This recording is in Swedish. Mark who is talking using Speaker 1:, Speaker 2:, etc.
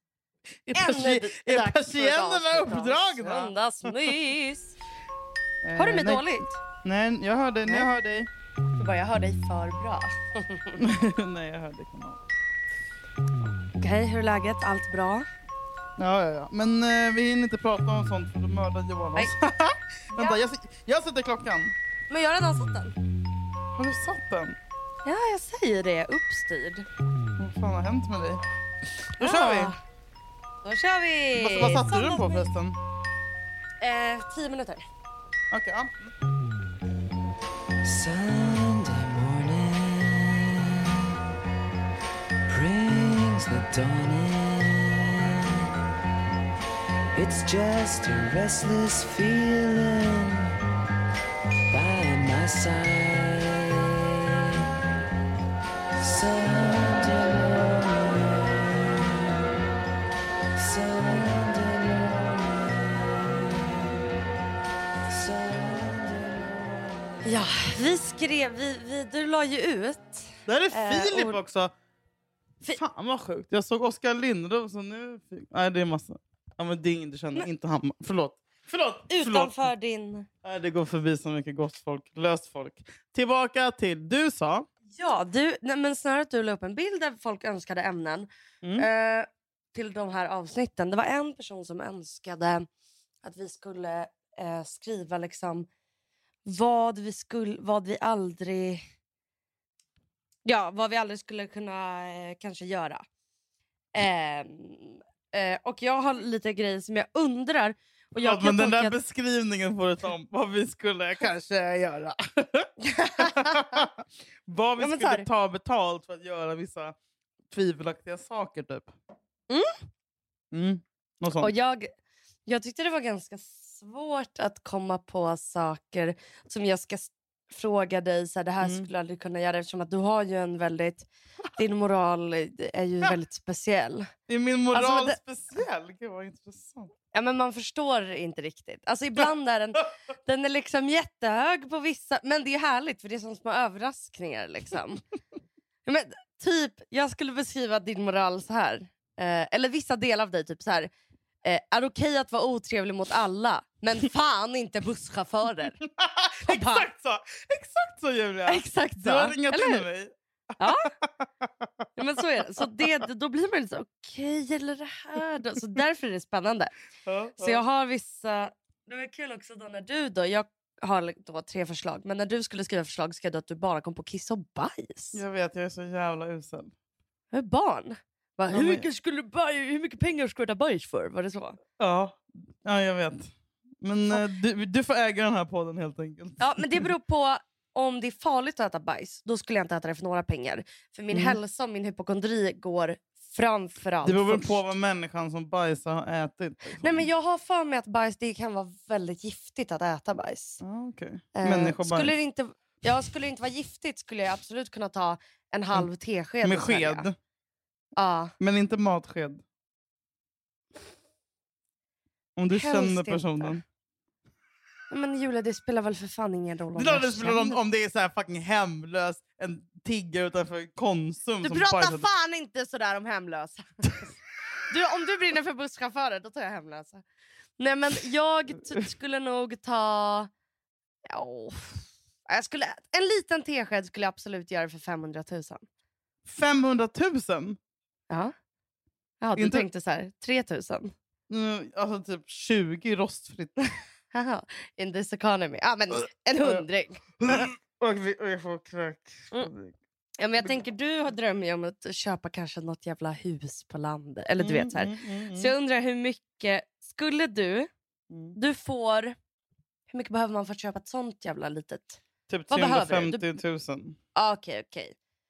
Speaker 1: Är, persi- är persiennerna uppdragna?
Speaker 2: Söndagsmys. Hör du mig
Speaker 1: Eh, nej.
Speaker 2: dåligt?
Speaker 1: Nej, jag hör dig. Nej, jag hör dig.
Speaker 2: Jag bara, jag hör dig för bra.
Speaker 1: nej, jag hör dig. Kom ihåg.
Speaker 2: Okej, hur är läget? Allt bra?
Speaker 1: Ja, ja, ja. Men eh, vi hinner inte prata om sånt för då mördar Johan oss. Vänta, jag, s- jag sätter klockan.
Speaker 2: Men jag har redan satt den.
Speaker 1: Har du satt den?
Speaker 2: Ja, jag säger det. Uppstyrd.
Speaker 1: Vad fan har hänt med dig? Då kör
Speaker 2: Ah.
Speaker 1: vi!
Speaker 2: Då kör vi!
Speaker 1: Vad, vad satte du den på förresten?
Speaker 2: Eh, tio minuter.
Speaker 1: Okej, ja.
Speaker 3: Sunday morning brings the dawn in. It's just a restless feeling by my side. Sunday morning, Sunday morning, Sunday morning.
Speaker 2: Ja, vi skrev... Vi, vi, du la ju ut...
Speaker 1: Där är
Speaker 2: Eh,
Speaker 1: Filip
Speaker 2: och-
Speaker 1: också!
Speaker 2: Fi-
Speaker 1: Fan vad sjukt. Jag såg Oskar Lindros och nu... Nej, det är massa... Ja, men det är ingen du känner. Inte han. Förlåt. Förlåt! Förlåt.
Speaker 2: Utanför din...
Speaker 1: Nej, det går förbi så mycket gott folk. Löst folk. Tillbaka till... Du sa...
Speaker 2: Ja, du, nej, men snarare att du la upp en bild där folk önskade ämnen
Speaker 1: Mm.
Speaker 2: eh, till de här avsnitten. Det var en person som önskade att vi skulle eh, skriva liksom vad vi, skulle, vad vi aldrig... Ja, vad vi aldrig skulle kunna eh, kanske göra. Ehm, eh, och jag har lite grejer som jag undrar. Och jag
Speaker 1: Ja,
Speaker 2: kan
Speaker 1: men den
Speaker 2: tolka
Speaker 1: där
Speaker 2: att-
Speaker 1: beskrivningen får du ta om. Vad vi skulle kanske göra. vad vi
Speaker 2: Ja, men så här.
Speaker 1: skulle ta betalt för att göra vissa tvivelaktiga saker, typ. Mm. Något sånt.
Speaker 2: Och jag, jag tyckte det var ganska svårt att komma på saker som jag ska s- fråga dig. Så här, det här
Speaker 1: Mm.
Speaker 2: skulle jag aldrig kunna göra eftersom att du har ju en väldigt... Din moral är ju väldigt speciell.
Speaker 1: Är min moral
Speaker 2: Alltså, men det-
Speaker 1: speciell? Gud, vad intressant.
Speaker 2: Ja, men man förstår inte riktigt. Alltså ibland är den, den är liksom jättehög på vissa... Men det är härligt för det är som små överraskningar. Liksom. Ja, men, typ, jag skulle beskriva din moral så här. Eh, eller vissa delar av dig. Typ så här. Eh, är okej att vara otrevlig mot alla, men fan inte busschaufförer. Och bara,
Speaker 1: Exakt så! Exakt så, Julia!
Speaker 2: Exakt så.
Speaker 1: Du har ringat
Speaker 2: Eller hur?
Speaker 1: in mig.
Speaker 2: Ja, men så är det. Så det, då blir man lite så, okej, gäller det här då? Så därför är det spännande.
Speaker 1: Ja,
Speaker 2: Så jag
Speaker 1: ja.
Speaker 2: har vissa... Det var kul också då när du då... Jag har då tre förslag, men när du skulle skriva förslag skrev du att du bara kom på kiss och bajs.
Speaker 1: jag vet, jag är så jävla usel.
Speaker 2: Jag är barn. Bara,
Speaker 1: Ja,
Speaker 2: hur,
Speaker 1: men-
Speaker 2: mycket skulle baj, hur mycket pengar skulle du ha bajs för? Var det så?
Speaker 1: Ja, ja jag vet. Men
Speaker 2: Ja.
Speaker 1: eh, du, du får äga den här podden helt enkelt.
Speaker 2: Ja, men det beror på om det är farligt att äta bajs. Då skulle jag inte äta det för några pengar. För min
Speaker 1: Mm.
Speaker 2: hälsa och min hypokondri går framförallt
Speaker 1: det beror väl
Speaker 2: först.
Speaker 1: på vad människan som bajsar har ätit. liksom.
Speaker 2: Nej, men jag har för mig att bajs det kan vara väldigt giftigt att äta bajs.
Speaker 1: Ja, okej.
Speaker 2: Eh,
Speaker 1: Människobajs.
Speaker 2: skulle det inte, ja, skulle det inte vara giftigt skulle jag absolut kunna ta en halv tesked.
Speaker 1: Mm. Med
Speaker 2: och svälja.
Speaker 1: sked,
Speaker 2: Ja.
Speaker 1: men inte matsked. Om du
Speaker 2: Helst
Speaker 1: känner
Speaker 2: inte.
Speaker 1: personen.
Speaker 2: Men Julia, det spelar väl för fan ingen roll
Speaker 1: Det är
Speaker 2: om
Speaker 1: klart
Speaker 2: jag
Speaker 1: det spelar roll om,
Speaker 2: känner-
Speaker 1: om det är så här fucking hemlös, en tiggare utanför Konsum
Speaker 2: Du
Speaker 1: som
Speaker 2: pratar
Speaker 1: bajsar.
Speaker 2: fan inte sådär om hemlösa. Du, om du brinner för busschaufförer, då tar jag hemlösa. Nej, men jag t- skulle nog ta... Ja, åh. jag skulle, en liten tesked skulle jag absolut göra för 500 000.
Speaker 1: 500 000?
Speaker 2: Ja. Ja, du
Speaker 1: Inte-
Speaker 2: tänkte så här, 3 000.
Speaker 1: Mm, alltså typ 20 rostfritt.
Speaker 2: Haha, In this economy. Ja,
Speaker 1: Äh,
Speaker 2: men en hundring.
Speaker 1: och, vi, och jag får kräk.
Speaker 2: Mm. Ja, men jag tänker, du har drömmer ju om att köpa kanske något jävla hus på landet. Eller du vet så här.
Speaker 1: Mm, mm, mm,
Speaker 2: Så jag undrar hur mycket skulle du...
Speaker 1: mm.
Speaker 2: Du får... Hur mycket behöver man för att köpa ett sånt jävla litet...
Speaker 1: Typ
Speaker 2: Vad behöver
Speaker 1: 350
Speaker 2: du?
Speaker 1: 000
Speaker 2: Ah, okej, okej.